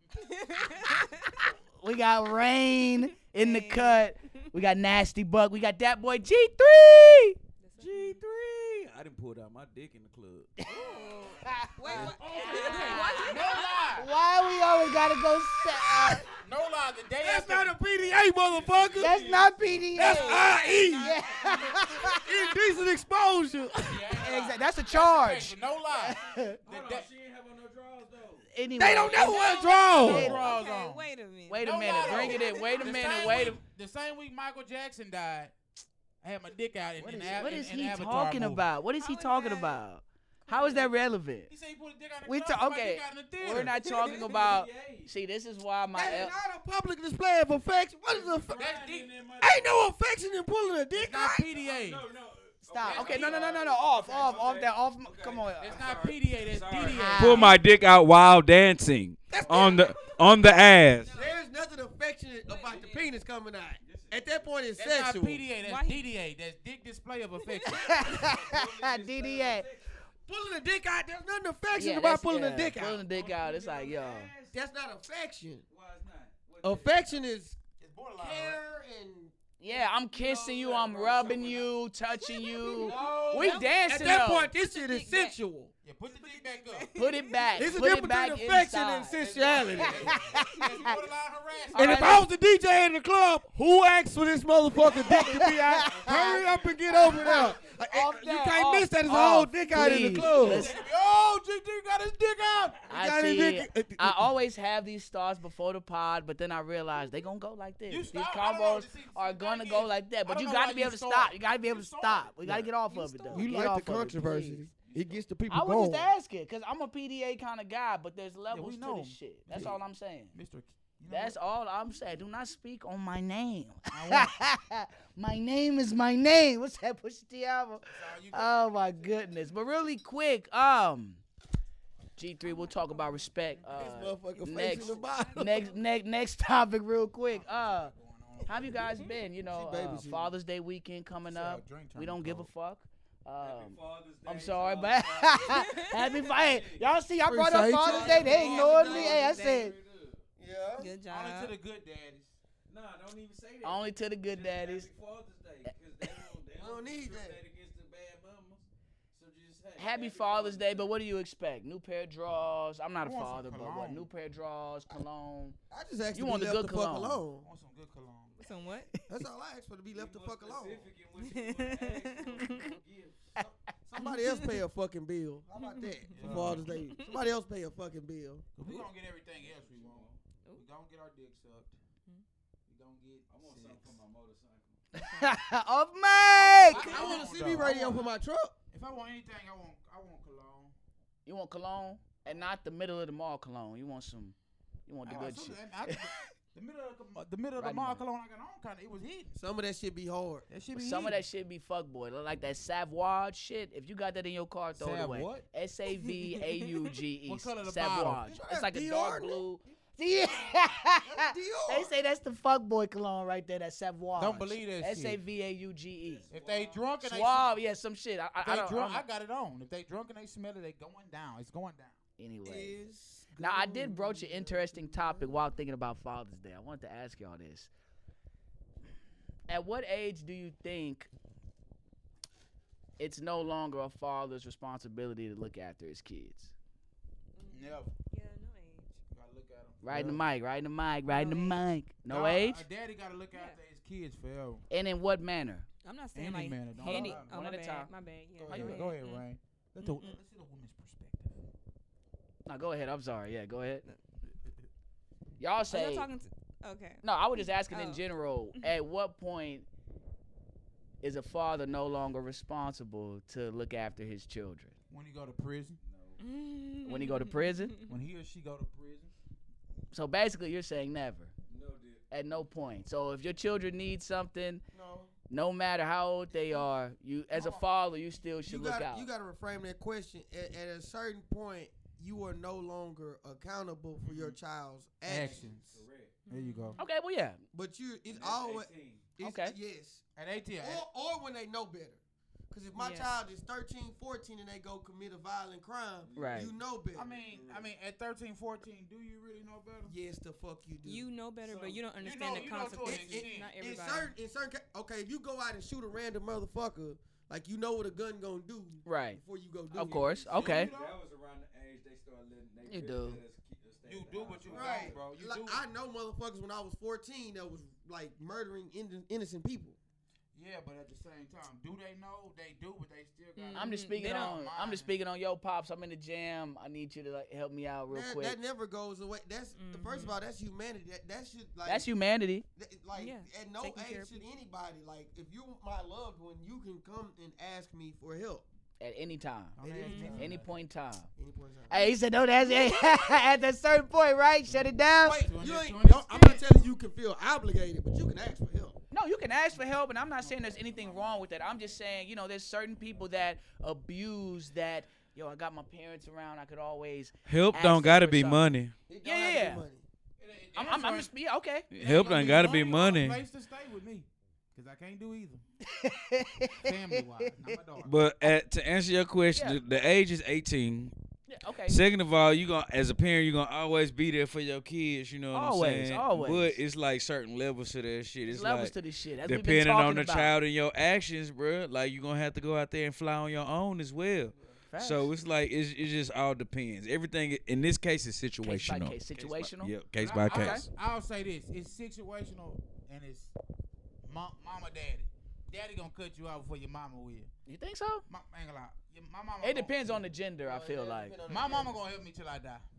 We got Rain in the Rain. cut. We got Nasty Buck. We got that boy G three. G three. I didn't pull out my dick in the club. Wait, what? No lie. Why we always gotta go? uh, Sa- No lie. The day That's after. not a PDA, motherfucker. That's not PDA. That's IE. yeah. Indecent exposure. Yeah, I ain't gonna exactly. That's a lie. charge. No lie. The day- Anyway. They don't know what They- draw. Draws Okay, on. wait a minute. Wait a No minute. lie, Bring though. it in. Wait a the minute. same Wait. A- week- The same week Michael Jackson died, I had my dick out in what an is, av- what in- is in he Avatar talking movie. about? What is How he is talking that- about? How is that relevant? He said he put a dick out in We the club. ta- put my okay. dick out in the We're theater. not talking about. See, this is why my. That El- is not a public display of affection. What is the aff- That's deep. Ain't no affection in pulling a dick It's not out. PDA. Stop. Okay, no, no, no, no, no. Off, off, off that. Off. m- Come on. It's not PDA. That's DDA. Pull my dick out while dancing on the on the ass. There's nothing affectionate about the penis coming out. At that point, it's That's not sexual. PDA. That's Why he- DDA. That's dick display of affection. DDA. Pulling a dick out, there's nothing Yeah, affectionate about that's- pulling yeah, a dick Pulling out. the dick out. It's like, yo. That's not affection. Affection is it's borderline. care and Yeah, I'm kissing you. I'm rubbing you, touching you. No, We that- dancing At that though. point, this Put shit is the dick back. sensual. Yeah, put the dick back up. Put it back. There's a Put difference it back between affection and inside. sensuality. It's borderline harassment. and All if right. I was the DJ in the club, who asked for this motherfucker dick to be out? Hurry up and get over there. Like, it- Off you that, can't off, miss that. It's a off, whole dick out in please. the club. Listen. Yo, GG Oh, got his dick out. He I got his see. dick- uh, I always have these thoughts before the pod, but then I realize they gonna go like this. You These stop- I don't know, combos see, see, are the gonna thing go is, like I that. But don't you know gotta why be you able to saw stop. it. You gotta be You able to saw stop. it. We gotta get off of it though. you Get off like of it, the controversy. please. It gets the people I going. was just asking, cause I'm a PDA kind of guy, but there's levels to know. this shit. That's all I'm saying. Mr. K- You know That's all I'm saying. Do not speak on my name. I won't. my name is my name. What's that Pusha T album? all you Oh my goodness! But really quick, um, G three. We'll talk about respect. Uh, Motherfucker face next, in the bottom. next, next, next topic, real quick. Uh, how have you guys been? You know, She uh, babysitting. Father's Day weekend coming Saw a up. uh, drink We turn don't give a cold. fuck. Um, I'm sorry, but happy Father's Y'all see, I brought up Appreciate Father's you. Day. They ignored me. Father's Hey, I Day. said, Good job. Only to the good daddies. Nah, don't even say that. Only to the good Just daddies. Happy Father's Day, 'cause they don't- they We don't don't need discriminate that. against the bad mamas. So just, hey, Happy Father's Day, but what do you expect? New pair of drawers. I'm not a I want some father, but what? cologne. New pair of drawers, cologne. I just asked You to want be the left good the fuck cologne. alone. I want some good cologne. Some what? That's all I asked for to be Be left the more fuck alone. specific in what you wanna ask for, what you wanna give. Somebody else pay a fucking bill. How about that? For Yeah. Father's Day. Somebody else pay a fucking bill. We gonna get everything else we want. Ooh. We gonna get our dick sucked. Hmm. We gonna get. I want sex. something for my motorcycle. of Mike. I want on, to CB dog. radio I for want- my truck. If I want anything, I want. I want cologne. You want cologne, and not the middle of the mall cologne. You want some. You want the Oh, good so shit. the- I- the middle of the, the middle of the Right mall now. cologne I got on kind of it was hitting. Some of that shit be hard. That should But be some of hitting. that shit be fuckboy. Look Like that Savoyage shit. If you got that in your car, throw it Sav away. what? S A V A U G E. What color the bottle? Savoyage. You know It's that like a Dior dark nigga? blue. Yeah. That's they Dior. say that's the fuckboy cologne right there. That Savoyage. Don't believe that S shit. A V A U G E. If they drunk and Suave. Yeah, some shit. I, I, they, I they don't. I drunk, don't I got it on. If they drunk and they smell it, they going down. It's going down. anyway. Is Now I did broach an going interesting down. topic while thinking about Father's Day. I wanted to ask y'all this. At what age do you think it's no longer a father's responsibility to look after his kids? Never. Yeah, no age. Gotta look at 'em. Right in the mic, right in the mic, right in the No mic. No Nah, age? A daddy gotta look after his kids forever. And in what manner? I'm not saying Any like manner, don't handy. lie. Oh, One my at a bad. time. My bad. Yeah. Go my ahead, bad. go ahead, Mm. Rain. Let's, do, Mm-mm. let's see the woman's perspective. No, go ahead. I'm sorry. Yeah, go ahead. Y'all Oh, say. you're talking to. Okay. No, I was just asking in Oh. general. At what point is a father no longer responsible to look after his children? When he go to prison, When he go to prison? when he or she go to prison, So basically, you're saying never. No, dude. At no point. So if your children need something, no, no matter how old they are, you as a Hold on. father, you still should You look gotta, out. you gotta reframe that question. At, at a certain point, you are no longer accountable for your child's Mm-hmm. actions. actions. Correct. There you go. okay, well yeah. But you, it's And that's always 18. it's, Okay. yes, At eighteen, or, or when they know better. Because if my Yeah. child is 13, 14, and they go commit a violent crime, Right. you know better. I mean, I mean, at 13, 14, do you really know better? yes, the fuck you do. You know better, So, but you don't you understand know- the you know to an consequences. extent. Not in everybody. certain, in certain, ca- okay, if you go out and shoot a random motherfucker, like you know what a gun gonna do Right. before you go do Of it. course. Okay. know? That was around the age they started letting they You really do. let us keep- us stay You in the do house what you all want, Right, day. bro. You like, do. I know motherfuckers when I was 14 that was like murdering indo- innocent people. Yeah, but at the same time, do they know? They do, but they still got. Mm. I'm just Mhm. speaking They on. don't I'm just mind. speaking on yo pops. I'm in the jam. I need you to like help me out real that, quick. that never goes away. That's first of Mhm. all, that's humanity. That that should like That's humanity. th- like Yeah, at no taking care age of should anybody like if you my loved one, you can come and ask me for help At any time, Don't ask me Mhm. for any that. point in time. any point in time. Hey, he said no. That's at that certain point, right? Shut it down. Wait, To an- you to ain't, an don't, I'm not extent. telling you you can feel obligated, but you can ask for help. No, you can ask for help, and I'm not saying there's anything wrong with that. I'm just saying, you know, there's certain people that abuse that. Yo, I got my parents around. I could always. Help Ask don't gotta for be something. money. It don't Yeah, have yeah, to be yeah. money. It- it- I'm, that's I'm, I'm why- just yeah, okay. it ain't Help gonna done gotta be or a money. Place to stay with me, cause I can't do either. Family wise, not my daughter. But at, to answer your question, Yeah. the, the age is 18. Yeah, okay. Second of all, you going to as a parent, you're gonna always be there for your kids. You know what I'm Always, saying? always. But it's like certain levels to that shit. It's Levels like to this shit. That's what we've been depending on talking the about. child and your actions, bruh. Like you're gonna have to go out there and fly on your own as well. Facts. So it's like it's, it just all depends. Everything in this case is case by situational. case, situational. Yep, case But by I- case. I, will say this: it's situational, and it's mom, mama, daddy. Daddy gonna cut you out before your mama will. You think so? My, I ain't gonna lie. Your- My mama. It gonna- depends on the gender. I feel like My mama gonna help me till I die.